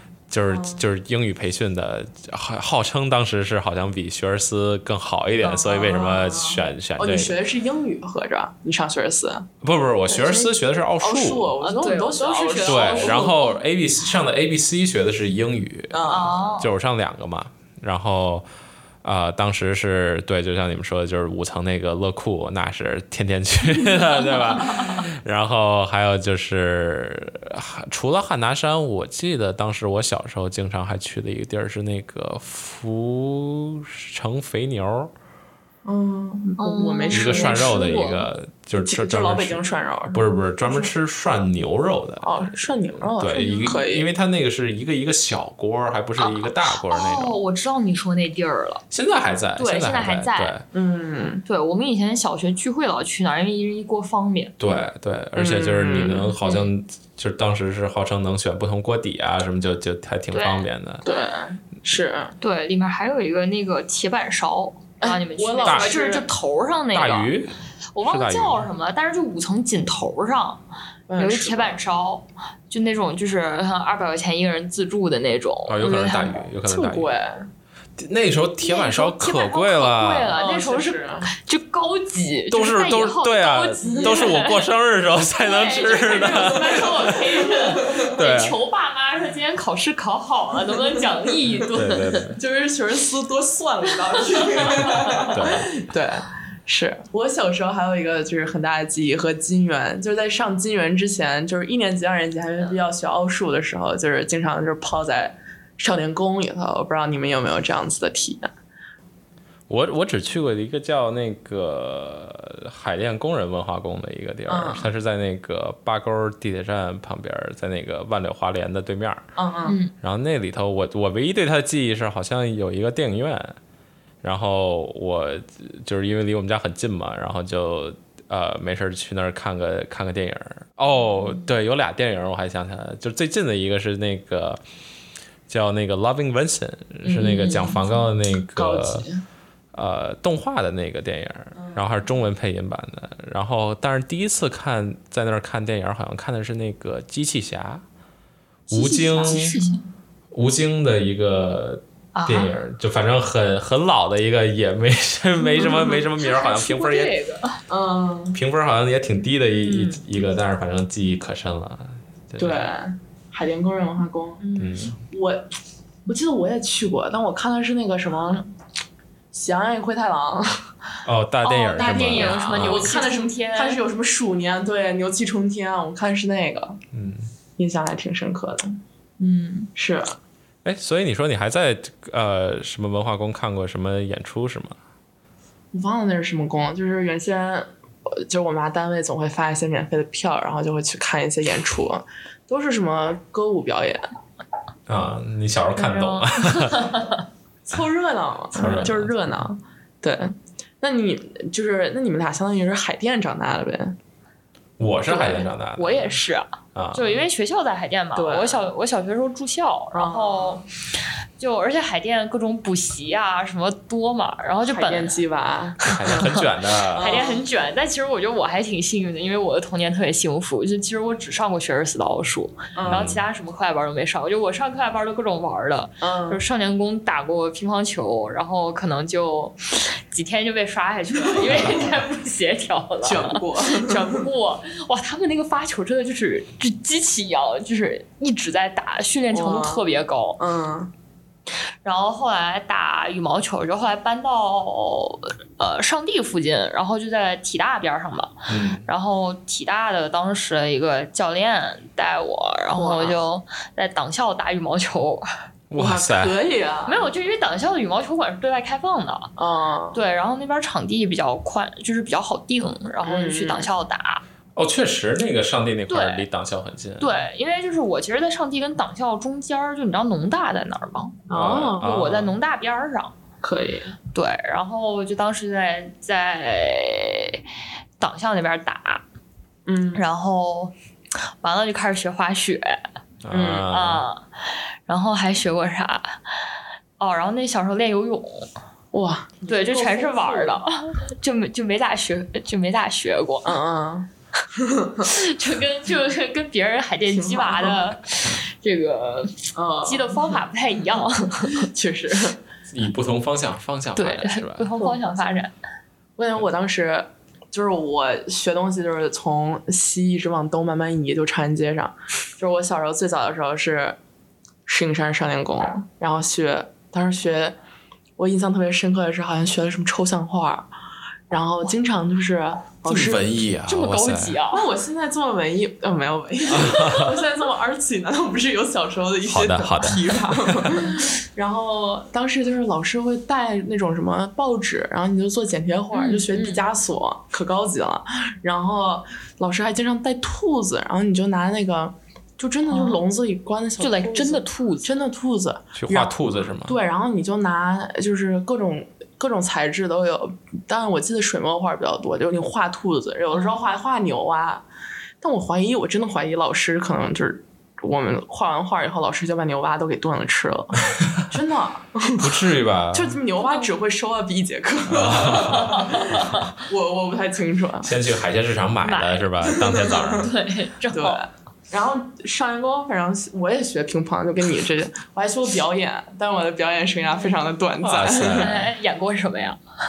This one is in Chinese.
就是嗯就是英语培训的，号号称当时是好像比学而思更好嗯一点，所以为什么选选哦，这你学个？的是英语，合着你上学四不不是，我学而思学的是奥奥哦数，数，我觉得我们对都学我奥都是学数，奥对，数然后 A B C 上的 A B C 学的是英语，啊，哦，就是我上两个嘛，然后啊、呃当时是对，就像你们说的，就是五层那个乐库，那是天天去 的，对吧？然后还有就是，啊除了汉拿山，我记得当时我小时候经常还去的一个地儿是那个福城肥牛，嗯，我我没一吃个过，涮肉的吃一过个，就是就吃就专老门北吃京涮肉，不是不是专门吃涮牛肉的。哦，涮牛肉，嗯对，一可个，以，因为它那个是一个一个小锅儿，还不是一个大锅儿那哦，种。我知道你说那地儿了。现在还在，对现在还还在对，嗯，对我们以前小学聚会老去那儿，因为一人一锅方便。对对，而且就是你嗯能好像嗯就是当时是号称能选不同锅底啊什么，就就还挺对方便的。对，是，对，里面还有一个那个铁板烧，让你们去哎我那老个，吃就是就头上那个大鱼我忘是大了鱼叫什么了，但是就五层紧头上有一嗯是铁板烧，就那种就是二百块钱一个人自助的那种。啊，有可能是大我觉得鱼，有可能这是么大贵鱼。，那时候铁板烧可贵铁板烧可贵了。了那时候确是实就高级，都就是是都是是对啊，都是我过生日时候才能吃的。那时候我可以 对求爸妈说今天考试考好了，能不能奖励一对顿？对对 就是学而思多算了一道题。 对，对，是我小时候还有一个就是很大的记忆和金元，就是在上金元之前，就是一年级、二年级还没必要学奥数的时候，就是经常就是泡在少年宫里头。我不知道你们有没有这样子的体验？我我只去过一个叫那个海淀工人文化宫的一个地儿嗯，它是在那个八沟地铁站旁边儿，在那个万柳华联的对面儿。嗯嗯，嗯，然后那里头我，我唯一对它的记忆是，好像有一个电影院，然后我就是因为离我们家很近嘛，然后就呃没事儿去那儿看个看个电影儿。哦，嗯对，有俩电影儿我还想起来了，就最近的一个是那个叫那个《Loving Vincent》，是嗯那个讲梵高的那高个、级。呃动画的那个电影儿，嗯然后还是中文配音版的。然后，但是第一次看在那儿看电影儿，好像看的是那个机器侠，吴京。吴京的一个啊电影，就反正很很老的一个，也没嗯没什么没什么名儿，好像评分也这个嗯，评分好像也挺低的一、嗯一一个，但是反正记忆可深了。对，海淀工人文化宫，嗯，我我记得我也去过，但我看的是那个什么。喜羊羊与灰太狼，哦，大电影是吗？大电影什 么啊牛我气看的是冲天，它是有什么鼠年对牛气冲天，啊我看的是那个，嗯，印象还挺深刻的。嗯，是，哎，所以你说你还在呃什么文化宫看过什么演出是吗？我忘了那是什么宫，就是原先，呃就是我妈单位总会发一些免费的票，然后就会去看一些演出，都是什么歌舞表演，啊，嗯你小时候看不懂啊？凑热闹凑热闹嘛，就是热闹。对，那你就是那你们俩相当于是海淀长大的呗？ 我是海淀长大的，我也是，啊，就因为学校在海淀嘛，对哦我小我小学时候住校，然后就而且海淀各种补习啊什么多嘛，然后就海淀本。鸡娃，海淀很卷的。 海淀很卷，但其实我觉得我还挺幸运的，因为我的童年特别幸福。就其实我只上过学而思的奥数，嗯嗯然嗯后其他什么课外班都没上过。就我上课外班都各种玩儿的，就 嗯，是少年宫打过乒乓球，然后可能就几天就被刷下去了，因为 太不协调了，卷过，转不过。哇，他们那个发球真的就是就机器一样，就是一直在打，训练程度哇特别 高。嗯然后后来打羽毛球，就后来搬到呃上地附近，然后就在体大边上吧。嗯然后体大的当时的一个教练带我，然后我就在党校打羽毛球。哇塞，可以啊没，有，就因为党校的羽毛球馆是对外开放的，嗯，对，然后那边场地比较宽，就是比较好定，然后就去党校打。哦，确实那个上帝那块儿对离党校很近，啊对，因为就是我其实，在上地跟党校中间儿，就你知道农大在哪儿吗？哦，啊我在农大边儿上。可以，对，然后就当时在在党校那边打，嗯然后完了就开始学滑雪嗯啊，啊、然后还学过啥？哦，然后那小时候练游泳，哇，对，这全是玩儿的，就没就没咋学，就没咋学过， 嗯嗯，就跟就是跟别人海淀挺鸡好娃的这个哦，鸡的方法不太一样，确实，以不同方向方向发 对展是吧，不？同方向发展，我感觉我当时就是我学东西，就是从西一直往东慢慢移，就长安街上。就是我小时候最早的时候是石景山少年宫，然后学当时学，我印象特别深刻的是好像学了什么抽象画，然后经常就是老这师么文艺啊，这么哇高塞级啊！那我现在这么文艺，呃，没有 文艺，我现在这么 artsy，难道不是有小时候的一好些的好的提法吗？然后当时就是老师会带那种什么报纸，然后你就做剪贴画，嗯就学毕加索，可高级了。然后老师还经常带兔子，然后你就拿那个，就真的就是笼子里关的小兔就子，来真的兔子，嗯真的兔子，去画兔子是吗？对，然后你就拿就是各种各种材质都有，但我记得水墨画比较多，就是你画兔子，有的时候画画牛啊。但我怀疑，我真的怀疑老师可能就是我们画完画以后，老师就把牛蛙都给炖了吃 了，真的，不至于吧？就牛蛙只会收 up 一节课，我我不太清楚啊。先去海鲜市场买的买是吧？当天早 上，对，正对好。然后少年宫，反正我也学乒乓，就跟你这，我还学过表演，但是我的表演生涯非常的短哇暂。塞，哎演过什么呀？